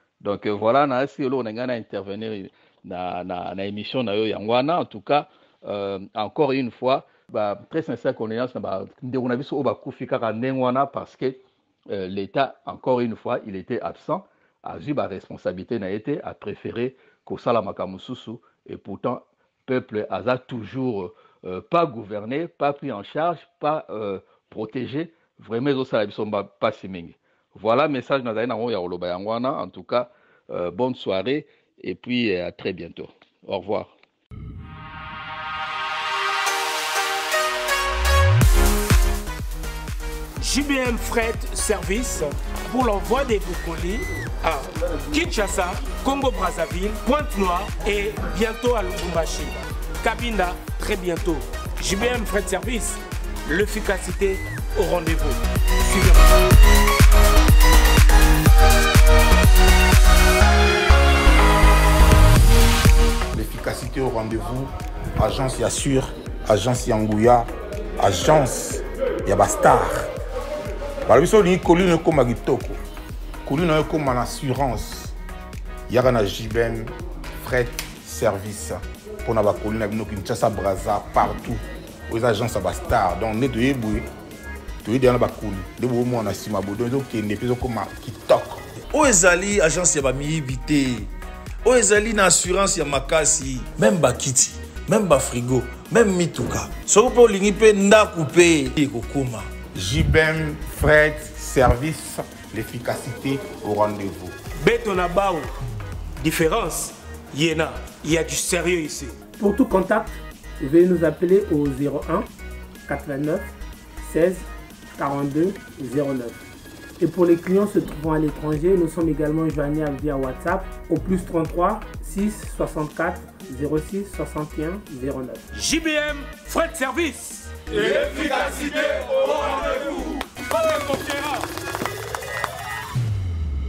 Donc euh, voilà na esi eloko na ngai intervenir na, na, na émission na yo en tout cas euh, encore une fois ba, très sincère condoléance na bandeko na biso kaka parce que euh, l'état encore une fois il était absent. Azwi baresponsabilité na ye te apréféré kosala makambo mosusu et pourtant peuple aza toujours euh, pas gouverné pas pris en charge pas protégé vraiment ezosala biso mpasi mingi. Voilà message nazali nango ya koloba en tout cas bonne soirée et puis à très bientôt au revoir JBM Fret Service pour l'envoi des colis à Kinshasa, Congo-Brazzaville, Pointe-Noire et bientôt à Lubumbashi. Cabinda, très bientôt. JBM Fret Service, l'efficacité au rendez-vous. L'efficacité au rendez-vous, agence Yassure, agence Yangouya, agence Yabastar. balobi so olingi kolino ekóma kitoko. Kolino ekóma na assurance. Yaka na jibem fret service. Bakoli na bino kinshasa braza partout. Oyo eza agence ya bastar donc nde toye boye toye deya na bakoli nde boomona na nsima boye donc ezokende mpe ezokóma kitoko. Oyo ezali agence ya bamiyibi te oyo ezali na assurance ya makasi meme bakiti meme bafrigo meme mituka soki mpe olingi mpe ndako mpe ekokóma JBM Fret Service, l'efficacité au rendez-vous. Beto Nabao, différence, Yéna, il y a du sérieux ici. Pour tout contact, veuillez nous appeler au 01 89 16 42 09. Et pour les clients se trouvant à l'étranger, nous sommes également joignables via WhatsApp au plus 33 6 64 06 61 09. JBM Fret Service. L'efficacité au rendez-vous.